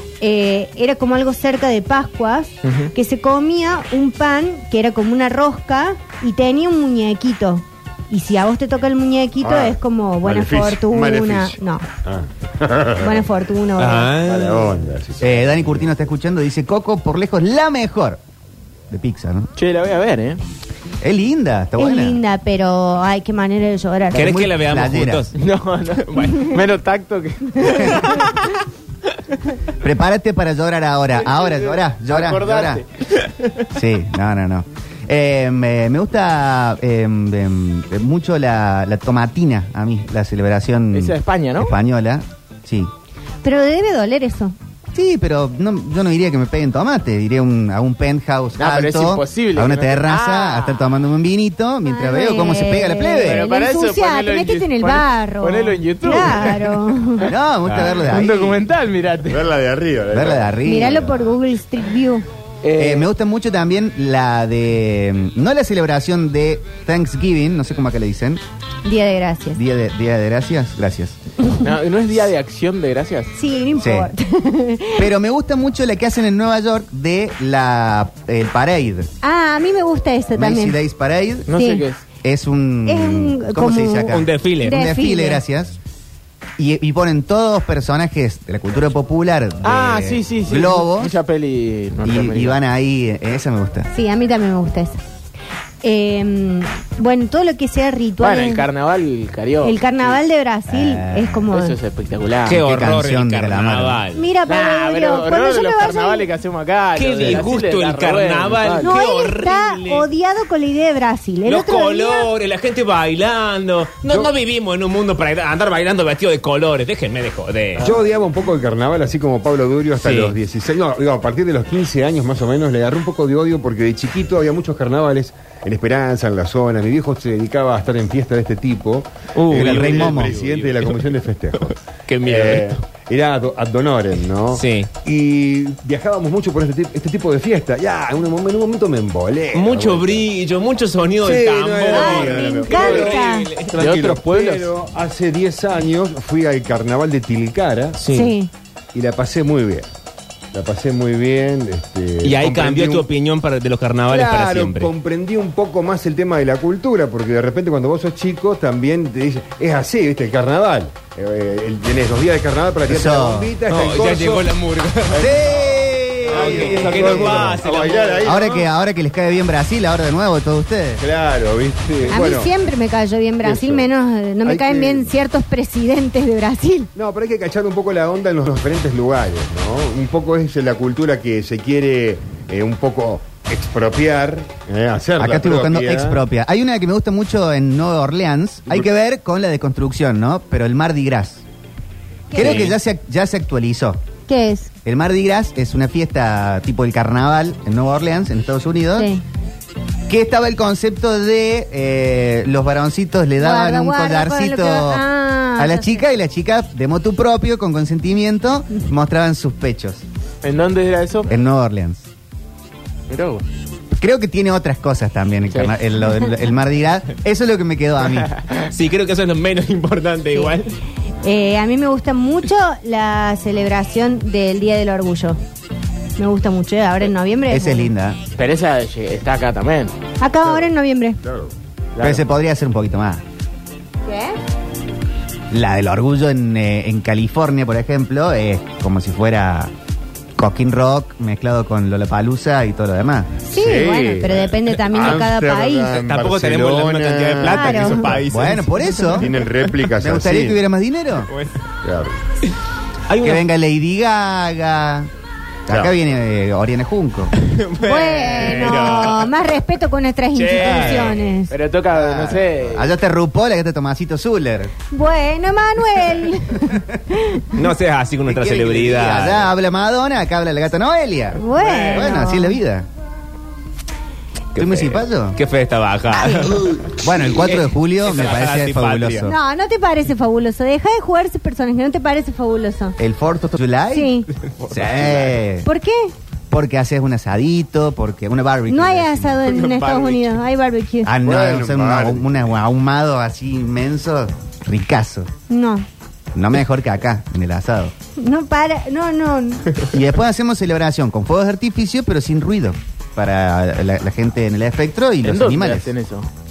eh, era como algo cerca de Pascuas, que se comía un pan que era como una rosca y tenía un muñequito. Y si a vos te toca el muñequito Ah, es como buena maleficio, fortuna. maleficio. No, Ah. buena Ah, fortuna. Ah, bueno. Mala onda. sí, sí. Eh, Dani Curtino está escuchando, dice Coco, por lejos, la mejor. De pizza, ¿no? Che, la voy a ver, ¿eh? Es linda, está es buena. linda, pero ay, qué manera de llorar. ¿Querés muy que la veamos playera. juntos? No, no, bueno, menos tacto que. Prepárate para llorar ahora. Ahora, llora, llora, Acordate. llora. Sí, no, no, no. Eh, me, me gusta eh, em, mucho la, la tomatina a mí, la celebración Esa de España, ¿no? española. Sí. Pero debe doler eso. Sí, pero no, yo no diría que me peguen tomate, diré un- a un penthouse No, pero es alto, imposible a que una no- terraza, Ah. a estar tomando un vinito, mientras Ay, veo cómo se pega la Pero plebe. para eso ponelo te en metiste en el Yu- pon- barro. ponelo en YouTube. Claro. No, me gusta verlo de ahí. Un documental, mirate. Verla de arriba. la Verlo de arriba. Míralo por Google Street View. Eh, me gusta mucho también la de. mm, No la celebración de Thanksgiving, no sé cómo acá le dicen. Día de gracias. Día de, día de gracias, gracias. No, ¿no es día de acción de gracias. Sí, no importa. Pero me gusta mucho la que hacen en Nueva York de la el parade. ah, a mí me gusta esa Macy también. Days Parade. No Sí. sé qué es. Es un. Es un- ¿Cómo como se dice acá? un desfile. Un Desfile. desfile, gracias. Y, y ponen todos personajes de la cultura popular. de Ah, sí, sí, sí. Globos. Mucha peli Y, y van ahí. eh, Esa me gusta. Sí, a mí también me gusta esa. Eh, bueno, todo lo que sea ritual. Bueno, el carnaval carioca. el carnaval de Brasil Ah, es como. Eso es espectacular. Ah, Qué horror canción el de Calamaro. carnaval. Mira, Nah, Pablo, pero cuando horror yo de me los vaya- carnavales que hacemos acá. Qué los de Brasil, disgusto de la el Rubén, carnaval. tal. No, Qué él está horrible. odiado con la idea de Brasil. El Los otro día- colores, la gente bailando. No, no vivimos en un mundo para andar bailando vestido de colores. Déjenme de joder. Yo odiaba un poco el carnaval, así como Pablo Durio hasta Sí. los 16. No, digo, a partir de los 15 años más o menos le agarré un poco de odio porque de chiquito había muchos carnavales en Esperanza, en la zona. Mi viejo se dedicaba a estar en fiestas de este tipo. Uh, era el Rey Momo. presidente de la comisión de festejos. Qué miedo Eh, esto. era ad, ad honorem, ¿no? Sí. Y viajábamos mucho por este, tip- este tipo de fiesta. Ya, en un, mom- en un momento me embolé. Mucho Bueno. brillo, mucho sonido Sí, del no tambor. era Ay, mío, me no, encanta. Horrible. Tranquilo, ¿De otros pueblos? pero hace 10 años fui al carnaval de Tilcara Sí. y la pasé muy bien. La pasé muy bien. este, Y ahí comprendí cambió un- tu opinión para- de los carnavales Claro, para siempre. comprendí un poco más el tema de la cultura, porque de repente cuando vos sos chico también te dicen, es así, ¿viste? El carnaval. Eh, el- tenés los días de carnaval para tirarte Eso. la bombita, está el No, ya corso. llegó la murga. ¡Sí! Empieza que todo no el mundo pase a la bailar moda. ahí, Ahora ¿no? que, ahora que les cae bien Brasil, ahora de nuevo todos ustedes. Claro, ¿viste? A Bueno. mí siempre me cayó bien Brasil, Eso. menos. eh, No me Hay caen que- bien ciertos presidentes de Brasil. No, pero hay que cachar un poco la onda en los diferentes lugares, ¿no? Un poco es la cultura que se quiere eh, un poco expropiar, eh, hacerla Acá estoy buscando propia. expropia. Hay una que me gusta mucho en Nueva Orleans. Hay que ver con la deconstrucción, ¿no? Pero el Mardi Gras. Creo Sí. que ya se, ya se actualizó. ¿Qué es? El Mardi Gras es una fiesta tipo el carnaval en Nueva Orleans, en Estados Unidos. Sí. Que estaba el concepto de eh, los varoncitos le daban Guarda, un guarda, collarcito guarda lo que- Ah, a la ya chica y la chica, de motu propio, con consentimiento, mostraban sus pechos ¿En dónde era eso? en Nueva Orleans. Eh, Mirá vos. Creo que tiene otras cosas también el, Sí. carna- el- lo del- el Mardi Gras. Eso es lo que me quedó a mí. Sí, creo que eso es lo menos importante igual. Eh, a mí me gusta mucho la celebración del Día del Orgullo. Me gusta mucho. eh, Ahora en noviembre. Esa es bueno. linda. ¿eh? Pero esa lleg- está acá también. Acá ahora en noviembre. Claro. Pero se podría hacer un poquito más. ¿Qué? La del orgullo en, eh, en California, por ejemplo, es como si fuera Coquín Rock mezclado con Lollapalooza y todo lo demás. Sí, bueno, pero depende también de cada Ámsterdam, país. Tampoco tenemos la misma Barcelona. cantidad de plata que Claro. esos países. Bueno, por eso. Tienen réplicas Me gustaría así. que hubiera más dinero. Bueno. Claro. Hay Que una- venga Lady Gaga. Acá No. viene eh, Oriana Junco. Bueno, más respeto con nuestras Che. instituciones. Pero toca, Ah, no sé. Allá te Rupola, acá te Tomasito Zuller. Bueno, Manuel. No seas así con nuestra ¿Qué quiere que le diga? celebridad. Allá habla Madonna, acá habla la gata Noelia. Bueno. Bueno, así es la vida. Qué ¿Estoy muy feo. simpático? Qué fe está baja. Bueno, el 4 de julio Esa me es la parece antipatria. fabuloso. No, no te parece fabuloso. Deja de jugar ese personaje, no te parece fabuloso. ¿El 4 de July? Sí. Sí. ¿Por qué? Porque haces un asadito, porque una barbecue. No hay decimos. asado en Una Estados barbecue. Unidos, hay barbecue. Ah, no, Bueno, es un, barbecue. un ahumado así inmenso, ricazo. No. No mejor que acá, en el asado. No para, no, no. Y después hacemos celebración con fuegos de artificio, pero sin ruido. Para la, la gente en el espectro y ¿En los dónde animales. hacen eso?